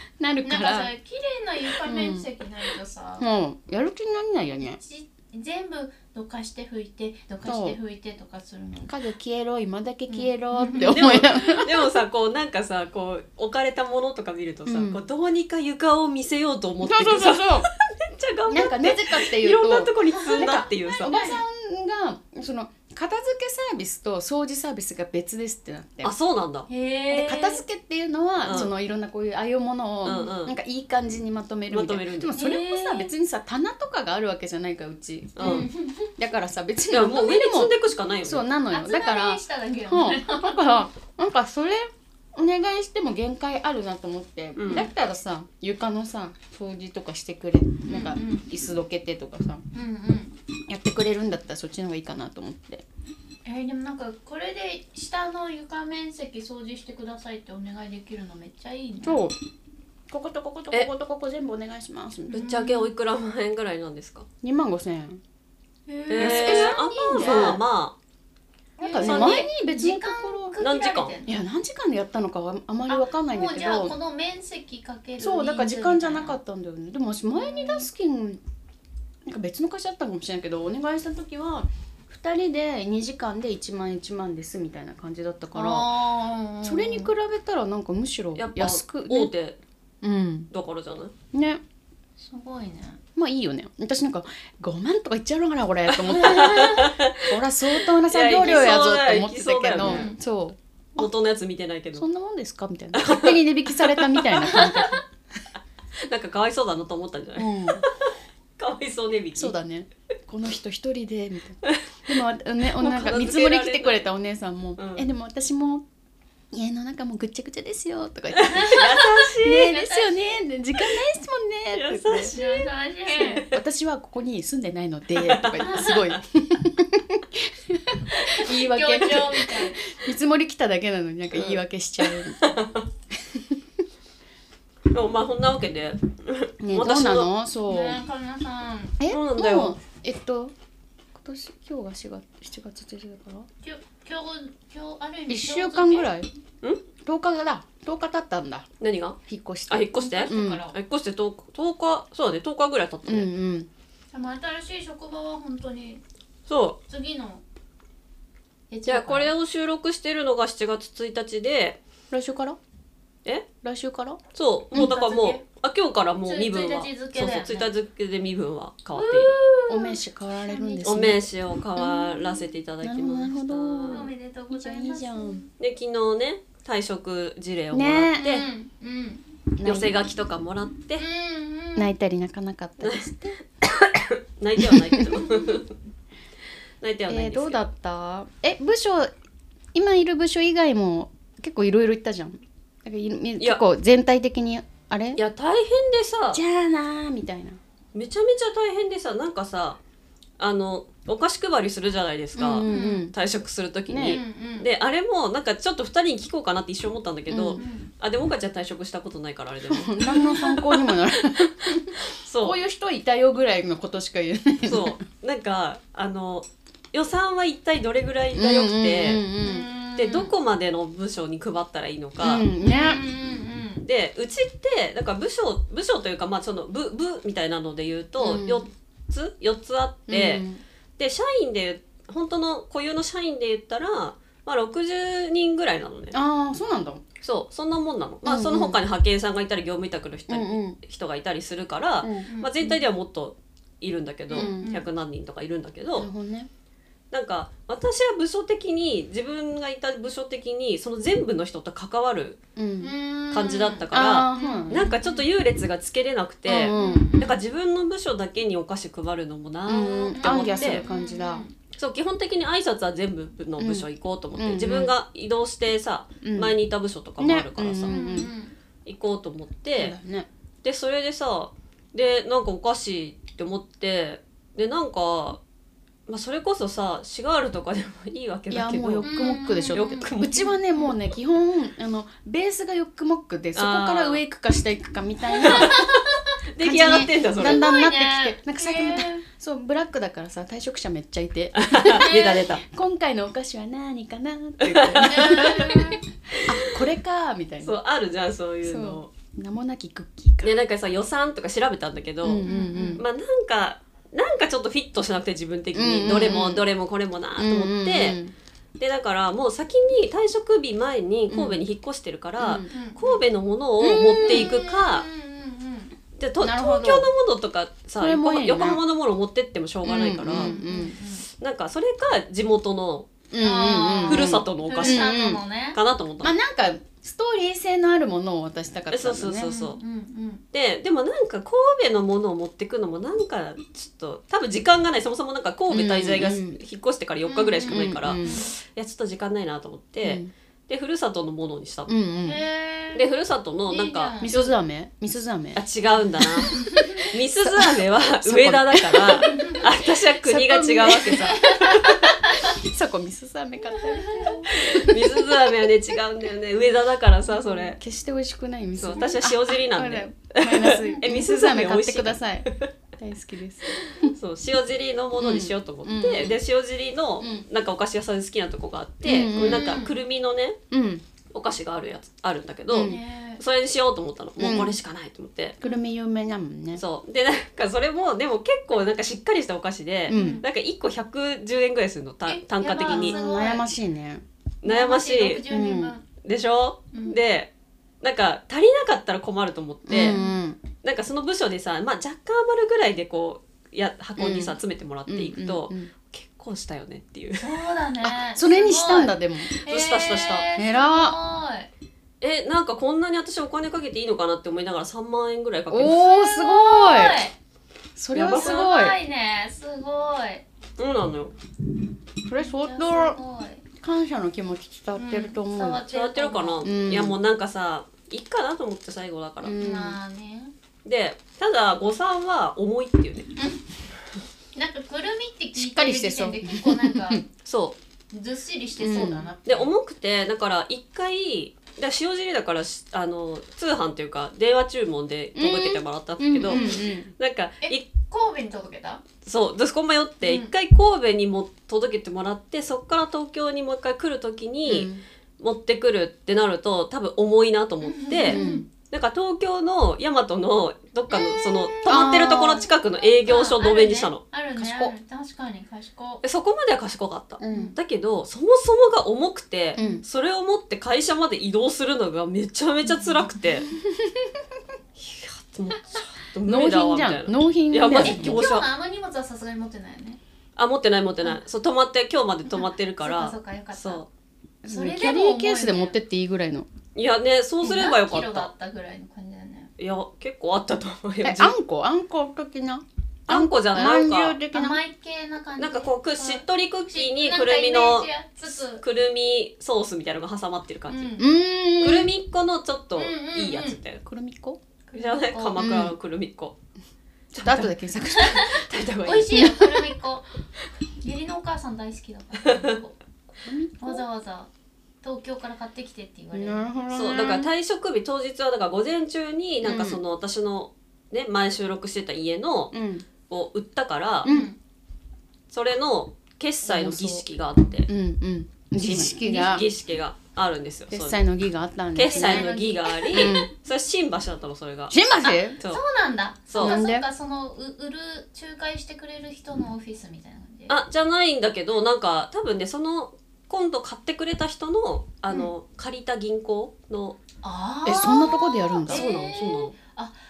なるなかんかさら綺麗な床面積ないとさ、もうやる気にならないよねじ全部どかして拭いてどかして拭いてとかするの家具消えろ今だけ消えろうっんて思いながら でもさこうなんかさこう置かれたものとか見るとさ、うんこうどうにか床を見せようと思ってそうそうてさそうめそっちゃ頑張うなっんてかなぜかっていいうろんなととこに積んだっていうさおばさんがその片付けサービスと掃除サービスが別ですってなってあそうなんだへでえ片付けっていうのは、うんそのいろんなこういうああいうものを、うんうんなんかいい感じにまとめるみたいなまとめるんでだもそれもさへー別にさ棚とかがあるわけじゃないからうちうん、うんだからさ別いにやもう上に積んででいくしかないよねそうなのよ集だまりからしただけようねん、だからなんかそれお願いしても限界あるなと思って、うんだったらさ床のさ掃除とかしてくれなんかうんうん椅子どけてとかさうんうんやってくれるんだったらそっちの方がいいかなと思ってえーでもなんかこれで下の床面積掃除してくださいってお願いできるのめっちゃいいねそうこことこことこことここ全部お願いしますぶっちゃけおいくら万円ぐらいなんですか、 2万5千円へーえー、安あくないまあまあまなんかねそ前にうね別に時と間ころ区切られてんの何時いや何時間でやったのかはあまりわかんないんもだうけじゃあこどの面積かけるそうだから時間じゃなかっったんだよねでも私前にダスキンなんか別の会社だったかもしれないけどお願いした時は2人で2時間で1万1万ですみたいな感じだったたかららそれに比べたらなんかむしろあやっぱ安く大ね手うんだからじゃないねすごいねまあいいよね私なんか5万とか言っちゃうのかなこれと思って こら相当な作業量やぞって思ってたいやいきそけうだどよいきそうだよそうね元のやつ見てないけそどんなもんですかみたいな勝手に値引きされたみたいな感覚、なんかかわいそうだなと思ったんじゃない、うん、かわいそうねびきそうだねこの人一人でみたいなで もねおなんかもう見片付積もけられないり来てくれたお姉さんも「うんえでも私も家の中もぐっちゃぐちゃですよ」とか言って優し「ねえですよねで時間ないですもんいね」優って言ってしい優し い私はここに住んでないので」とか言って すごい言い訳強調みたい見積もり来ただけなのになんか言い訳しちゃう、でもまあこんなわけでねどう私のなのそう、なねえかなさんえそうなんだよもうえっと今年今日が四月7月1日だからきょ今日今日ある意味一週間ぐいらいん10日だ10日経ったんだ何が引っ越してあ引っ越して、うんあ引っ越して 10, 10日そうだね10日ぐらい経ったうんね、うんでも新しい職場は本当にそう次のじゃあこれをを収録してるのが7月1日で来週からえ来週からそうもうだからもう、うんあ今日からもう身分はつい日付そうだそようね1日付で身分は変わっているお名刺変わられるんですおね名刺を変わらせていただきまなるしほた、どなるおほどめでとうございますいいじゃんいいで昨日ね退職事例をもらっねて、うんうん寄せ書きとかもらってうんうん泣いたり泣かなかったです 泣いてはない けど泣いてはないえんですけー、どうだったえ部署今いる部署以外も結構いろいろ行ったじゃんなんかい結構全体的にあれいや大変でさじゃあなーみたいなめちゃめちゃ大変でさなんかさあのお菓子配りするじゃないですか、うんうん退職する時に、ねうんうんであれもなんかちょっと2人に聞こうかなって一瞬思ったんだけど、うんあでも岡ちゃん退職したことないからあ れでもうん、何の参考にも ならないこそうういう人いたよぐらいのことしか言えないそうなんかあの予算は一体どれぐらいがよくて、うんうんううんんでどこまでの部署に配ったらいいのか、うんうんねうんでうちってなんか部署部署というかまあその部部みたいなので言うとうん4つ、四つあって、うんで社員で本当の固有の社員で言ったら、まあ、60人ぐらいなのねああそうなんだそうそんなもんなの、まうんあ、うんその他に派遣さんがいたり業務委託の人,、うん人がいたりするから、うんうんまあ、全体ではもっといるんだけど、うん100何人とかいるんだけど、なるほどねなんか私は部署的に自分がいた部署的にその全部の人と関わるうん感じだったかから、あーそうなんだなんかちょっと優劣がつけれなくて、うんうんなんか自分の部署だけにお菓子配るのもなーってア思ンっギて、ャする感じだそう基本的に挨拶は全部の部署行こうと思って、うん自分が移動してさ、うん前にいた部署とかもあるからさ、ねうんうん行こうと思っそて、うだねでそれでさでなんかおかしいって思ってでなんか、まあ、それこそさシガールとかでもいいわけいだやけどもうヨックモックでしょヨってックモックうちはねもうね基本あのベースがヨックモックでそこから上行くか下行くかみたいな 出来上がってんだそだれ出んだんなってきてなんか最近またそうブラックだからさ退職者めっちゃい てた出た今回のお菓子は何かなって言ってあこれかみたい そなうあるじゃんそういうの名もなきクッキーか、でなんかさ予算とか調べたんだけど、うんうんうんまあなんかなんかちょっとフィットしなくて自分的うんうんうにんどれもどれもこれもなと思って、でだからもう先に退職日前に神戸に引っ越してるから、うん神戸のものを持っていくか、じゃあとなるほど東京のものとかそされも横いいな横浜のもの持ってってもしょうがないから、うんうんなんかそれか地元のうんうんうんふるさとのおお菓菓子子のね。かなと思ったまのあなんかストーリー性のあるものを渡したかったんだねそうそううんうんででもなんか神戸のものを持ってくのもなんかちょっと多分時間がないそもそもなんか神戸滞在がうんうん引っ越してから4日ぐらいしかないから、うんうんいうんやちょっと時間ないなと思って、でふるさとのものにしたのう。んうんうん。へーでふるさとのなんか味噌酢飴味噌酢飴あ違うんだ なミスズアメは上田だから私は国が違うわけさそこ味噌酢飴買ってミスズアメはね違うんだよね上田だからさそれ決して美味しくない味噌そう私は塩尻なんでああマイナ スえ味味噌噌酢酢飴飴買ってください大好きですそう塩尻のものにしようと思って、うんで塩尻のうなんかお菓子屋さんで好きなとこがあって、うんこれなんかくるみのねうんお菓子があるやつあるんだけど、うんへーそれにしようと思ったのもうんうこれしかないと思って、くるみ有名だもんねそうでなんかそれもでも結構なんかしっかりしたお菓子で、うんなんか1個110円ぐらいするのたえ単価的にやば悩ましいね悩ましい60人分でしょ、うんでなんか足りなかったら困ると思って、うんなんかその部署でさ、まあ、若干余るぐらいでこうや箱にさうん詰めてもらっていくと、うんうんうん結構したよねっていうそうだねあそれにしたんだでもすごそいうしたしたしたへーえらすごいえなんかこんなに私お金かけていいのかなって思いながら3万円ぐらいかけておおすごいそれれははすすすごごいいねすごいそうなのよそれ相いやす当ごい感謝の気持ち伝わってると思う、うん伝わってるかな、んいやもうなんかさいっかなと思って最後だから、うんまあねでただ誤算は重いっていうねなんかくるみって聞いてるしっかりしてそう時点で結構なんかそずっしりしてそうだなっうてで重くてだから一回だから塩尻だからしあの通販というか電話注文で届けてもらったんだけど、うんうんうんなんかえい神戸に届けたそう私こん迷ってうん一回神戸にも届けてもらってそっから東京にもう一回来る時に持ってくるってなると多分重いなと思って、うんうんなんか東京の大和のどっかのその泊まってるところ近くの営業所の上にしたの。あるね賢っ確かに賢でそこまでは賢かった。うんだけどそもそもが重くて、うんそれを持って会社まで移動するのがめちゃめちゃ辛くていやもうちょっと無納理だわみ品じたゃいんな納品だよいやマえジね今業日者のあの荷物はさすがに持ってないよねあ持ってない持ってないそう泊まって今日まで泊まってるかそっらかそっかよかったそそれでも重いねキャリーケースで持ってっていいぐらいのういやねそうすればよか何キっロがあたったぐらいの感じだよねいや結構あったと思うよえじあんこあんこ的なあんこじゃないあなんんかじゅう的な甘い系な感じなんかこうくしっとりクッキーになんくかるみのイメージがつくくるみソースみたいなのが挟まってる感じ、うーんくるみっこのちょっといいやつみたいな、くるみっこじゃない鎌倉のくるみっこ、ちょっと後後でで検索して食べた方美がいい味しいよくるみっこ義理のお母さん大好きだからくるみっ こわざわざ東京から買ってきてって言われるなるほどねそうだから退職日当日はだから午前中になんかその私の、ね、前収録してた家のうんを売ったから、うんそれの決済の儀式があってうんうん儀式が儀式があるんですよ決そう済の儀があったんで決す済の儀があり、うんそれ新橋だったのそれが新橋そうそうなんだそうっなかそんっでかそのう売る仲介してくれる人のオフィスみたいな感じあじゃないんだけどなんか多分ねその今度買ってくれた人のあの、借りた銀行のあえそんなとこでやるんだそうなのそうなの